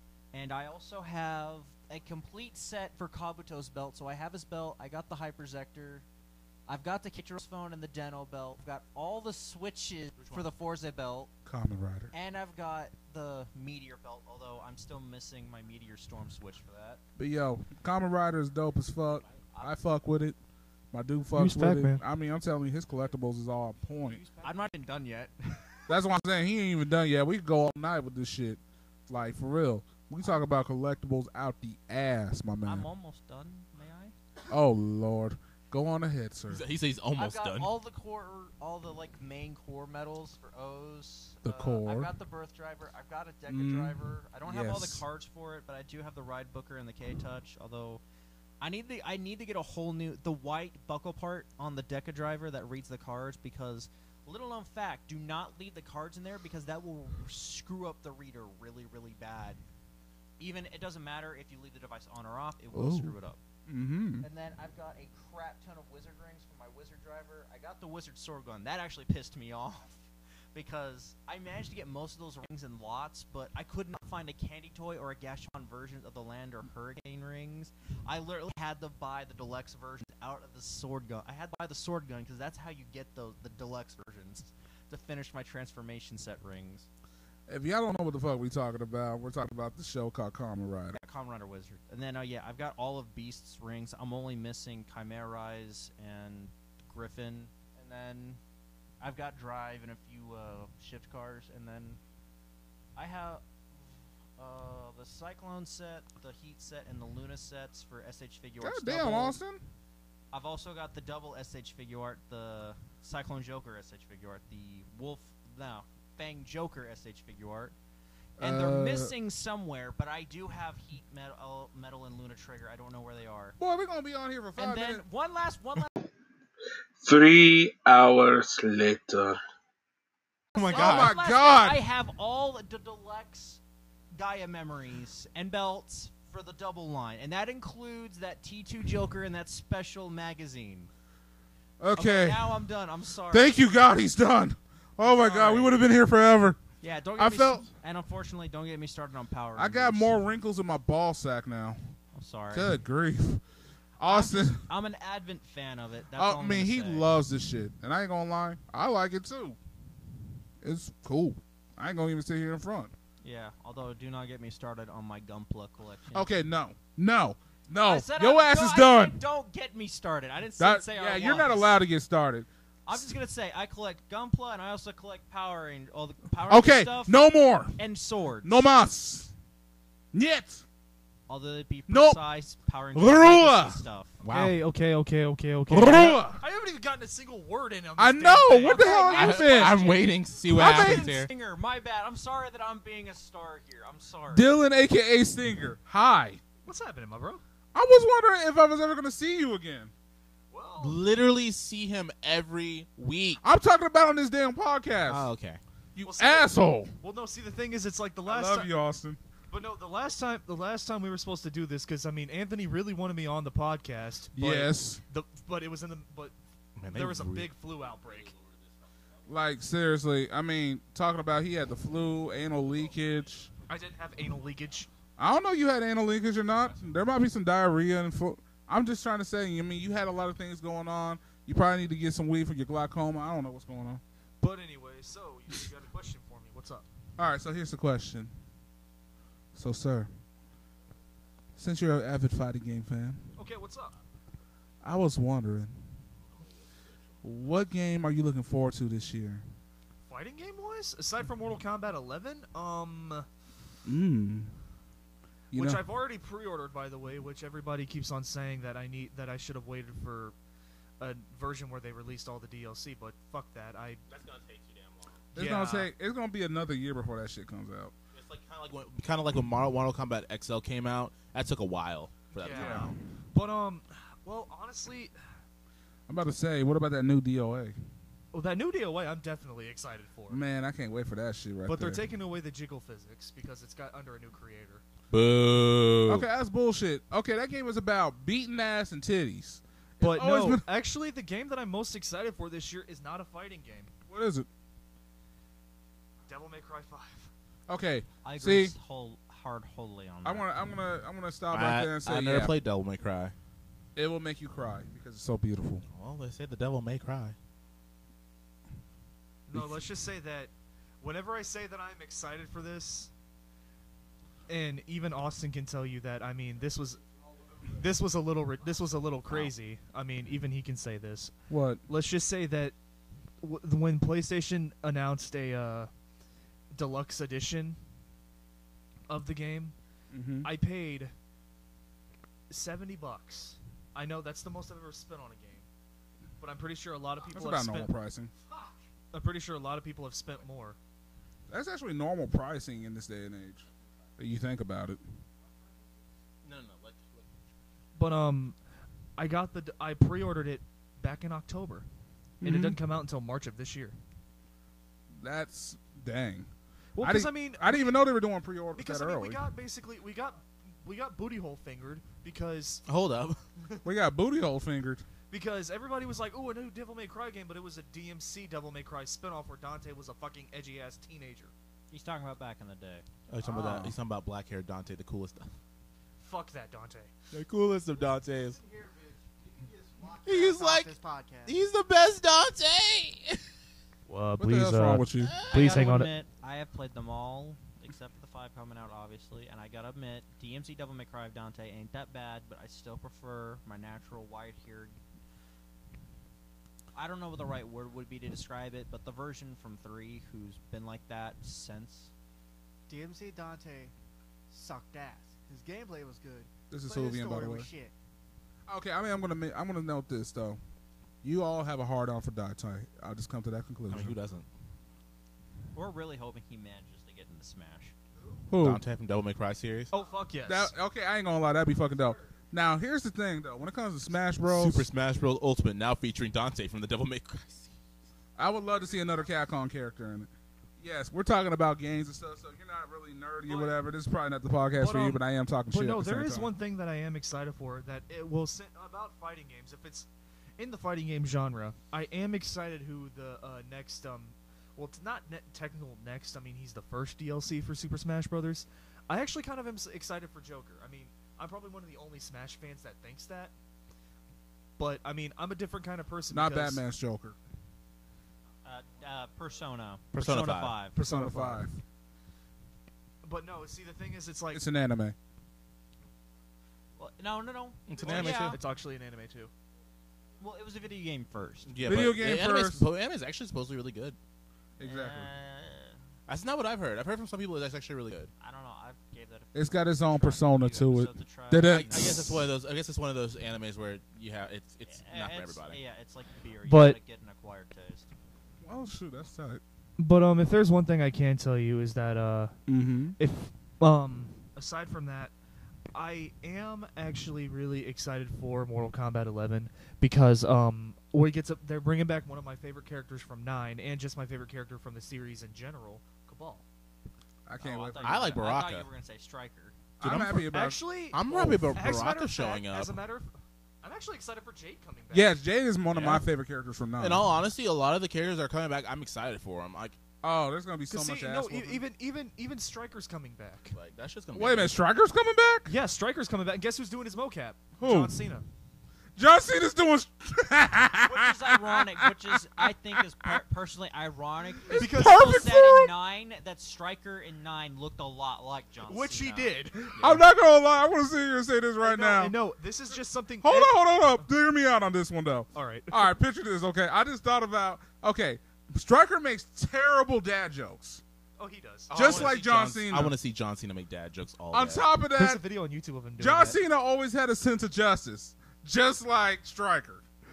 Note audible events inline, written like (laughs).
and I also have a complete set for Kabuto's belt. So I have his belt. I got the Hyper Zector. I've got the Kichiro's phone and the Deno belt. I've got all the switches for the Forza belt, Common Rider. and I've got the Meteor belt. Although I'm still missing my Meteor Storm switch for that. But yo, Common Rider is dope as fuck. I fuck with it. My dude fucks Respect, with it. man. I mean, I'm telling you, his collectibles is all point. I'm not even done yet. That's why I'm saying he ain't even done yet. We could go all night with this shit. Like for real. We talk about collectibles out the ass, my man. I'm almost done. May I? Oh lord, go on ahead, sir. He's- He says he's almost I've got done. all the core, all the like main core medals for O's. The Uh, core. I've got the birth driver. I've got a deca Mm, driver. I don't have all the yes. cards for it, but I do have the ride booker and the K touch. Although, I need the I need to get a whole new the white buckle part on the deca driver that reads the cards because little known fact, do not leave the cards in there because that will screw up the reader really really bad. Even it doesn't matter if you leave the device on or off; it will Ooh. screw it up. Mm-hmm. And then I've got a crap ton of wizard rings for my wizard driver. I got the wizard sword gun. That actually pissed me (laughs) off because I managed to get most of those rings in lots, but I could not find a candy toy or a Gashon version of the land or hurricane rings. I literally had to buy the deluxe versions out of the sword gun. I had to buy the sword gun because that's how you get those the deluxe versions to finish my transformation set rings. If y'all don't know what the fuck we talking about, we're talking about the show called Common Rider. got Kamen Rider Wizard. And then, uh, yeah, I've got all of Beast's rings. I'm only missing Chimerize and Griffin. And then I've got Drive and a few uh, shift cars. And then I have uh, the Cyclone set, the Heat set, and the Luna sets for SH Figure God Arts damn, double. Austin. I've also got the double SH Figure Art, the Cyclone Joker SH Figure Art, the Wolf, no, Fang Joker SH Figure Art. And they're Uh, missing somewhere, but I do have Heat Metal, Metal and Luna Trigger. I don't know where they are. Boy, we're gonna be on here for five Oh And then minutes. one last, one last. Three hours later. Oh my one god. God. last- God. I have all the deluxe Gaia memories and belts for the double line, and that includes that T2 Joker and that special magazine. Okay. Now I'm done. I'm sorry. Thank you, God, he's done. Oh my God, we Sorry. would have been here forever. Yeah, don't. Get I me felt- and unfortunately, don't get me started on Power. I got Rangers. more wrinkles in my ball sack now. I'm sorry. Good grief, Austin. I'm an Advent fan of it. That's all Oh, I I'm mean, gonna he say. loves this shit, and I ain't gonna lie, I like it too. It's cool. I ain't gonna even sit here in front. Yeah, although do not get me started on my Gunpla collection. Okay, no, no, no. I said Your I- ass no, is I done. said don't get me started. I didn't say- That- say yeah, I you're not was. allowed to get started. I'm just gonna say I collect Gunpla and I also collect Power and all the Power Ranger Okay, stuff no more, and swords. no mas. Yet. Although it'd be Nope. precise Power and Rua. stuff. Wow. Hey, okay, okay, okay, okay. I I haven't even gotten a single word in. On I this damn know. thing. What the hell Hey, have you man. been? I'm waiting to see what I happens mean- here. Singer, my bad. I'm sorry that I'm being a star here. I'm sorry. Dylan, aka Stinger. Hi. What's happening, my bro? I was wondering if I was ever gonna see you again. Well, Literally see him every week. I'm talking about on this damn podcast. Oh, okay. you Well, see- asshole. Well, no. See, the thing is, it's like the I last. love ti- you, Austin. But no, the last time, the last time we were supposed to do this, because I mean, Anthony really wanted me on the podcast. But yes. The, but it was in the. But Man, they there was a re- big flu outbreak. Like seriously, I mean, talking about he had the flu, anal leakage. I didn't have anal leakage. I don't know you had anal leakage or not. There might be some diarrhea and flu. I'm just trying to say. I mean, you had a lot of things going on. You probably need to get some weed for your glaucoma. I don't know what's going on. But anyway, so you got a question for me? What's up? All right, so here's the question. So, sir, since you're an avid fighting game fan, Okay, what's up? I was wondering, what game are you looking forward to this year? Fighting game wise, aside from Mortal Kombat 11, um, Mm. Hmm. You which know, I've already pre-ordered, by the way. Which everybody keeps on saying that I need that I should have waited for a version where they released all the DLC. But fuck that. I That's gonna take too damn long. it's yeah. gonna take. It's gonna be another year before that shit comes out. It's like kind of like when, kind of like when Mortal, Mortal Kombat XL came out. That took a while for that. to come Yeah. out. But um, well, honestly, I'm about to say, what about that new DOA? well, that new DOA I'm definitely excited for. Man, I can't wait for that shit right but they're there. taking away the jiggle physics because it's got under a new creator. Boo. Okay, that's bullshit. Okay, that game was about beating ass and titties. But always no, been- actually, the game that I'm most excited for this year is not a fighting game. What is it? Devil May Cry Five. Okay, I See? agree s- whole, hard wholly on that. I'm gonna, I'm gonna, I'm gonna stop right I, there and say, I never yeah, played Devil May Cry. it will make you cry because it's so beautiful. Well, they say the devil may cry. No, let's just say that whenever I say that I'm excited for this, and even Austin can tell you that. I mean, this was, this was a little, ri- this was a little crazy. I mean, even he can say this. What? let's just say that w- when PlayStation announced a uh, deluxe edition of the game, Mm-hmm. I paid seventy bucks. I know that's the most I've ever spent on a game, but I'm pretty sure a lot of That's people have about normal spent. pricing. I'm pretty sure a lot of people have spent more. That's actually normal pricing in this day and age. If you think about it. No, no, like, But um, I got the d- I pre-ordered it back in October, and it Mhm. doesn't come out until March of this year. That's dang. Well, I because didn't- I mean, I didn't even know they were doing pre-orders because that I mean, early. we got basically we got we got booty hole fingered because hold up. we got booty hole fingered. because everybody was like, "Oh, a new Devil May Cry game," but it was a DMC Devil May Cry spinoff where Dante was a fucking edgy ass teenager. He's talking about back in the day. Oh, he's talking about Ah. that. He's talking about black haired Dante, the coolest. Fuck that, Dante. The coolest of Dantes. Here, bitch. You can just walk He out was off like- this podcast. He's the best Dante. Well, uh, What the hell's uh, wrong with you? Please I gotta hang on to- Admit, I have played them all except for the five coming out, obviously. And I gotta admit, DMC Devil May Cry of Dante ain't that bad, but I still prefer my natural white-haired. I don't know what the right word would be to describe it, but the version from three, who's been like that since. DMC Dante sucked ass. His gameplay was good. This is but his Sylvian, by story the way. was shit. Okay, I mean, I'm gonna, ma- I'm gonna note this though. You all have a hard on for Dante. I'll just come to that I conclusion. mean, who doesn't? We're really hoping he manages to get into Smash. Who? Dante from Devil May Cry series. Oh fuck yes. That, okay, I ain't gonna lie, that'd be fucking dope. Now, here's the thing though. When it comes to Smash Bros, Super Smash Bros. Ultimate now featuring Dante from the Devil May Cry. series. I would love to see another Capcom character in it. Yes, we're talking about games and stuff, so you're not really nerdy or But- whatever. This is probably not the podcast but, for you, um, but I am talking but shit. no, at the there same is time. one thing that I am excited for that it will sen- about fighting games. If it's in the fighting game genre, I am excited who the uh, next um, well, it's not ne- technical next. I mean, he's the first DLC for Super Smash Brothers. I actually kind of am s- excited for Joker. I mean, I'm probably one of the only Smash fans that thinks that. But I mean, I'm a different kind of person. Not because- Batman's Joker. Uh, uh, Persona. Persona five. five. Persona Five. But no, see, the thing is, it's like It's an anime. Well, no, no, no. It's an Well, anime, yeah. too. it's actually an anime too. Well, it was a video game first. Yeah, Video but game the anime's first. suppo- anime's actually supposedly really good. Exactly. Uh, That's not what I've heard. I've heard from some people that that's actually really good. I don't know. I gave that. A It's got its own try- persona a few to it. episodes try. Did it- I, I guess it's one of those. I guess it's one of those animes where you have it's it's Yeah, not for it's- everybody. Yeah, it's like beer. You But- gotta get an acquired taste. Oh shoot, that's tight. But um, if there's one thing I can tell you is that uh, Mm-hmm. if um, aside from that, I am actually really excited for Mortal Kombat 11 because um, we get to they're bringing back one of my favorite characters from Nine and just my favorite character from the series in general, Cabal. I can't Oh, wait. thought for- you I were like gonna- I thought Baraka. you were gonna say Striker. I'm, I'm happy about. Actually, I'm happy about as a matter Baraka of fact- showing up. As a matter of, I'm actually excited for Jade coming back. yes, Jade is one of Yeah. my favorite characters from now. In all honesty, a lot of the characters that are coming back. I'm excited for them. Like, oh, there's gonna be so 'Cause much see, ass. no, e- whooping. even even even Striker's coming back. like that's just gonna. be Wait a minute, amazing. Striker's coming back. Yeah, Striker's coming back. And guess who's doing his mocap? Who? John Cena. John Cena's doing. (laughs) which is ironic, which is I think (laughs) is per- personally ironic is Because- people Perfect said for in him. nine that Striker in nine looked a lot like John. Which he Cena. did. I'm not gonna lie. I want to sit here and say this right no, now. No, this is just something. Hold Ed- on, hold on, hold up. Hear me out on this one though. All right. All right, picture this. Okay, I just thought about. Okay, Stryker makes terrible dad jokes. Oh, he does. Just I wanna like see John Cena. I want to see John Cena make dad jokes all On day. top of There's a that, video on YouTube of him doing John that. Cena always had a sense of justice, just like Striker.